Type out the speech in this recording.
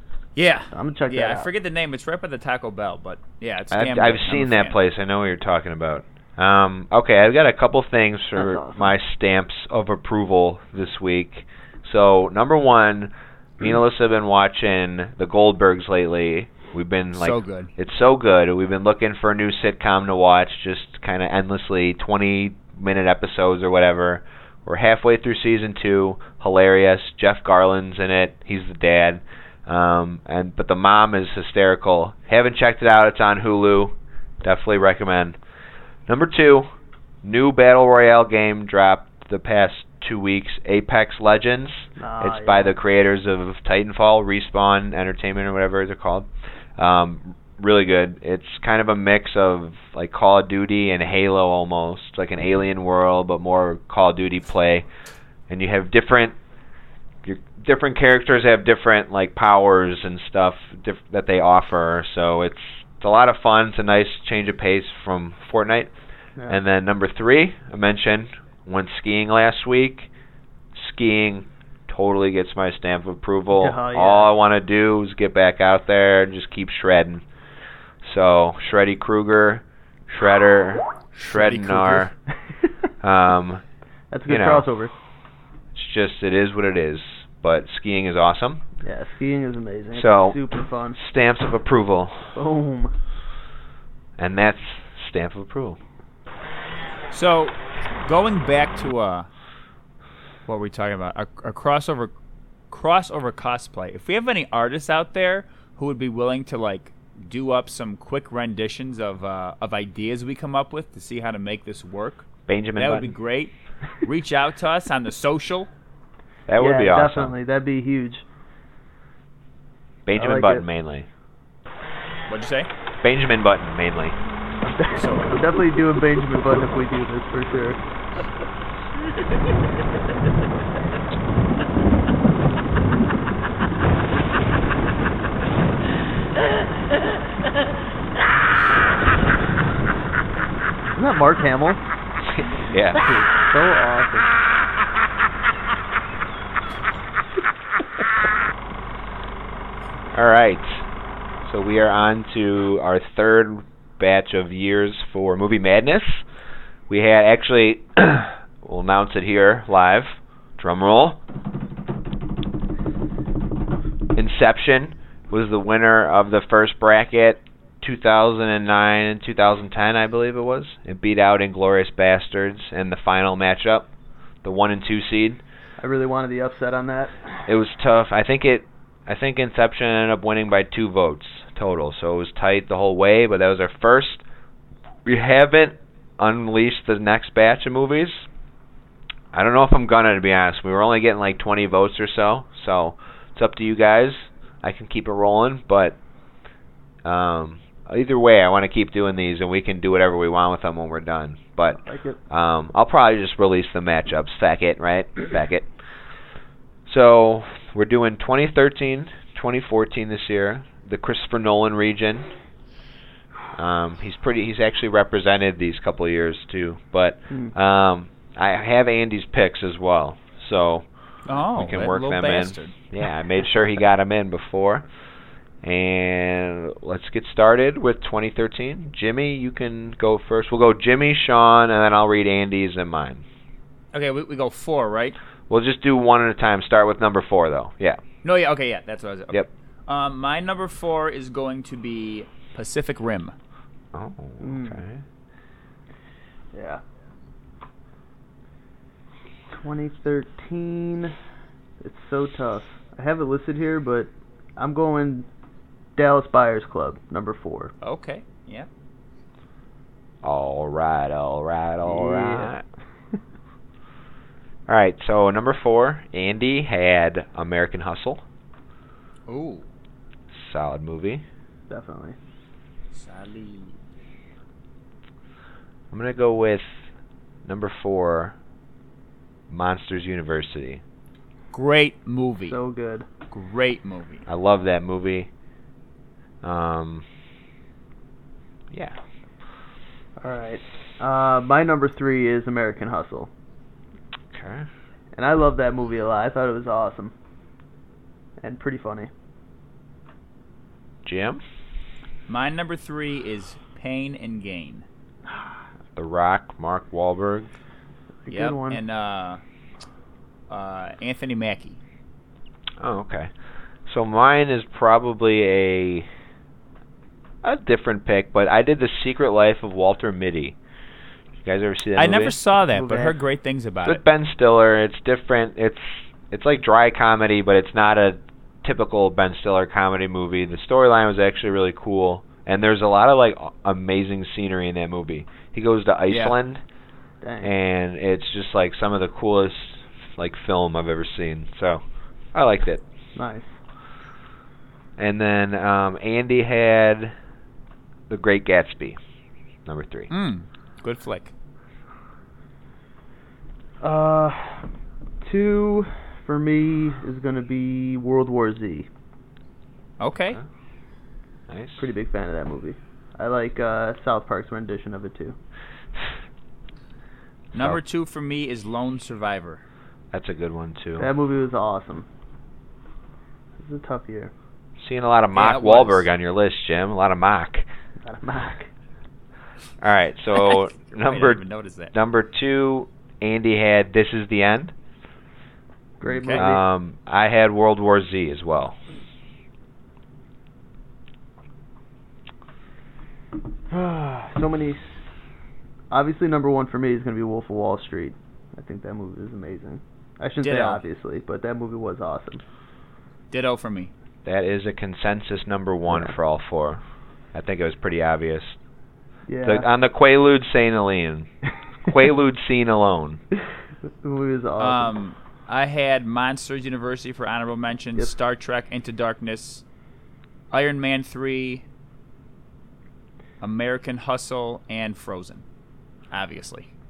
Yeah, I'm gonna check yeah. that out. I forget the name. It's right by the Taco Bell, but yeah, it's. I've, damn I've good. I'm a seen that fan. place. I know what you're talking about. Um, okay, I've got a couple things for That's awesome. my stamps of approval this week. So number one, me and Alyssa have been watching The Goldbergs lately. We've been like, so good. it's so good. We've been looking for a new sitcom to watch, just kind of endlessly, 20 minute episodes or whatever. We're halfway through season two. Hilarious. Jeff Garland's in it. He's the dad. Um, and but the mom is hysterical. Haven't checked it out. It's on Hulu. Definitely recommend. Number two, new battle royale game dropped the past two weeks. Apex Legends. it's by the creators of Titanfall, Respawn Entertainment, or whatever they're called. Um, really good. It's kind of a mix of like Call of Duty and Halo almost, like an alien world, but more Call of Duty play. And you have different your different characters have different like powers and stuff diff- that they offer. So it's it's a lot of fun. It's a nice change of pace from Fortnite. And then number three, I mentioned went skiing last week. Skiing totally gets my stamp of approval. Oh, yeah. All I want to do is get back out there and just keep shredding. So Shreddy Kruger, Shredder, Shreddinar. um, That's a you good know, crossover. It's just it is what it is. But skiing is awesome. Yeah, skiing is amazing. So- super fun. Stamps of approval, Boom. and that's stamp of approval. So, going back to uh, what were we talking about? A, a crossover, crossover cosplay. If we have any artists out there who would be willing to like do up some quick renditions of uh, of ideas we come up with to see how to make this work, Benjamin that would be Button. great. Reach out to us on the social. that would yeah, be awesome. Definitely, that'd be huge. Benjamin like Button it. mainly. What'd you say? Benjamin Button mainly. We'll definitely do a Benjamin Button if we do this for sure. Isn't that Mark Hamill? yeah. So awesome. All right. So we are on to our third batch of years for Movie Madness. We had actually, we'll announce it here live. Drum roll. Inception was the winner of the first bracket, 2009 and 2010, I believe it was. It beat out Inglorious Bastards in the final matchup, the one and two seed. I really wanted the upset on that. It was tough. I think it. I think Inception ended up winning by two votes total, so it was tight the whole way. But that was our first. We haven't unleashed the next batch of movies. I don't know if I'm gonna, to be honest. We were only getting like 20 votes or so, so it's up to you guys. I can keep it rolling, but um, either way, I want to keep doing these, and we can do whatever we want with them when we're done. But Like it. um, I'll probably just release the matchups. Fack it, right? Fack it. So we're doing 2013, 2014 this year. The Christopher Nolan region. Um, he's pretty. He's actually represented these couple of years too. But Hmm. um, I have Andy's picks as well. So Oh, We can that work little them in. bastard. yeah, I made sure he got him in before. And let's get started with 2013. Jimmy, you can go first. We'll go Jimmy, Sean, and then I'll read Andy's and mine. Okay, we, we go four, right? We'll just do one at a time. Start with number four, though. Yeah. No, yeah, okay, yeah, that's what I was. Okay. Yep. Um, my number four is going to be Pacific Rim. Oh, Mm. okay. Yeah. 2013. It's so tough. I have it listed here, but I'm going Dallas Buyers Club, number four. Okay, yeah. All right, all right, all Yeah. right. all right, so number four, Andy had American Hustle. Ooh, Solid movie. Definitely. Sally. I'm going to go with number four, Monsters University. Great movie. So good. Great movie. I love that movie. Um, yeah. All right. Uh, my number three is American Hustle, Okay. and I love that movie a lot. I thought it was awesome and pretty funny. Jim, My number three is Pain and Gain. The Rock, Mark Wahlberg. A Yep, good one. And uh, uh, Anthony Mackie. Oh, okay. So mine is probably a a different pick, but I did the Secret Life of Walter Mitty. guys ever see that? I movie? never saw that, but heard great things about It's it. with Ben Stiller. It's different. It's it's like dry comedy, but it's not a typical Ben Stiller comedy movie. The storyline was actually really cool, and there's a lot of like a- amazing scenery in that movie. He goes to Yeah. Iceland, Dang. and it's just like some of the coolest like film I've ever seen. So I liked it. Nice. And then um, Andy had The Great Gatsby, number three. Mm, good flick. Uh, two for me is gonna be World War Z. Okay. Nice. Pretty big fan of that movie. I like uh, South Park's rendition of it too. Oh. Number two for me is Lone Survivor. That's a good one too. That movie was awesome. It was a tough year. Seeing a lot of Yeah, Mark it was. Wahlberg on your list, Jim. A lot of Mark. Not a mock. All right, You're so right, I Oh, number didn't even notice that. number two, Andy had "This Is the End." Great Okay. Uh, movie. Um, I had World War Z as well. so many. Obviously, number one for me is gonna be Wolf of Wall Street. I think that movie is amazing. I shouldn't say Ditto. obviously, but that movie was awesome. Ditto for me. That is a consensus number one for all four. I think it was pretty obvious. Yeah. The- uh, on the Quaalude Saint Helene, Quaalude scene alone. the movie was awesome. Um, I had Monsters University for honorable mention, Yep. Star Trek Into Darkness, Iron Man 3, American Hustle, and Frozen, obviously.